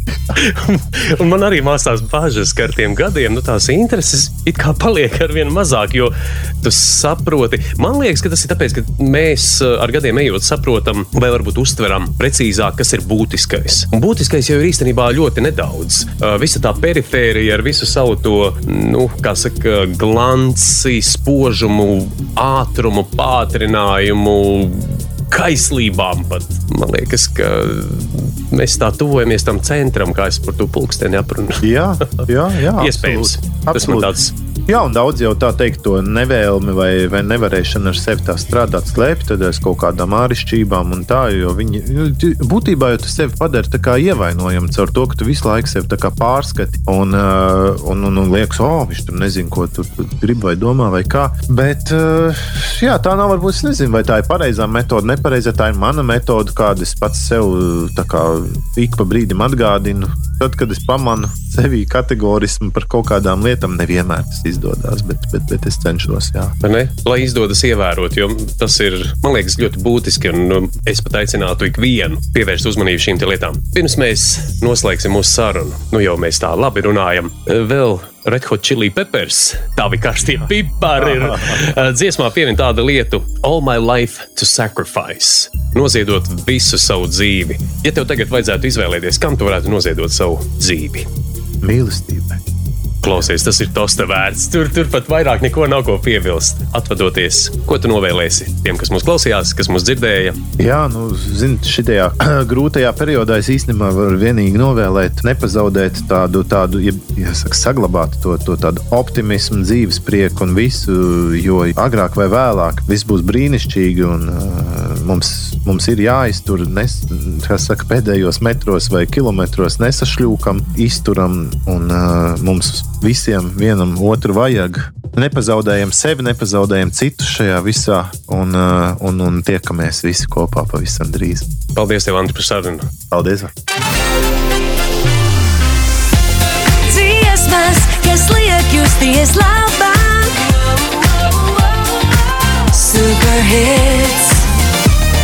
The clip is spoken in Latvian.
un man arī mācās bažas, ka ar tiem gadiem nu, tās intereses it kā paliek ar vien mazāk. Jo tu saproti, man liekas, ka tas ir tāpēc, ka mēs eh, ar gadiem ejot saprotam, vai varbūt uztveram precīzāk, kas ir būtiskais. Un būtiskais jau ir īstenībā ļoti nedaudz. Eh, Visa tā perifērija ar visu savu to, nu, kā saka, glanci, spožumu, ātrumu, pātrinājumu kaislībām pat. Man liekas, ka mēs tā tuvojamies tam centram, kā es par to pulksteni aprunāju. Jā, jā, jā Iespējams. absolūti. Tas man tāds Jā, un daudz jau tā teikt, to nevēlmi vai, vai nevarēšanu ar sevi tā strādāt, slēpt aiz kaut kādām āršķirībām un tā. Jo viņi būtībā jau tu sevi padari tā kā ievainojamu caur to, ka tu visu laiku sevi pārskati un, un, un, un liekas, oh, viņš tur nezina, ko tu tu gribi vai domā vai kā. Bet jā, tā nav varbūt, es nezinu, vai tā ir pareizā metode, nepareizā. Tā ir mana metode, kādu es pats sev kā ik pa brīdim atgādinu. Tad, kad es pamanu sevī kategorismu par kaut kādām lietām, nevienmēr tas izdodas, bet, bet, bet es cenšos. Jā. Ne? Lai izdodas ievērot, jo tas ir, man liekas, ļoti būtiski. Un um, es pat aicinātu ikvienu pievērst uzmanību šīm lietām. Pirms mēs noslēgsim mūsu sarunu, nu jau mēs tā labi runājam, vēl Red Hot Chili Peppers, tā bija karstie pipari. Ir eh, dziesmā piemin tādu lietu, All my life to sacrifice. Noziedot visu savu dzīvi. Ja tev tagad vajadzētu izvēlēties, kam tu varētu noziedot savu dzīvi? Mīlestībai. Klausies, tas ir tosta vērts. Tur, tur pat vairāk neko nav ko piebilst. Atvadoties, ko tu novēlēsi tiem, kas mūs klausījās, kas mūs dzirdēja? Jā, nu, ziniet, šajā grūtajā periodā es īstenībā varu vienīgi novēlēt, nepazaudēt tādu, tādu ja, jāsaka, saglabāt to, to tādu optimismu, dzīves prieku un visu, jo agrāk vai vēlāk viss būs brīnišķīgi un uh, mums, mums ir jāiztur, nes, kas saka, pēdējos metros vai kilometros nesašļūkam, izturam un uh, mums visiem vienam otru vajag. Nepazaudējam sevi, nepazaudējam citus šajā visā, un, uh, un, un tiekamies visi kopā pavisam drīz. Paldies, tev, Andri, par sarunu. Paldies! Dziesmas, kas liek justies labāk, superhits,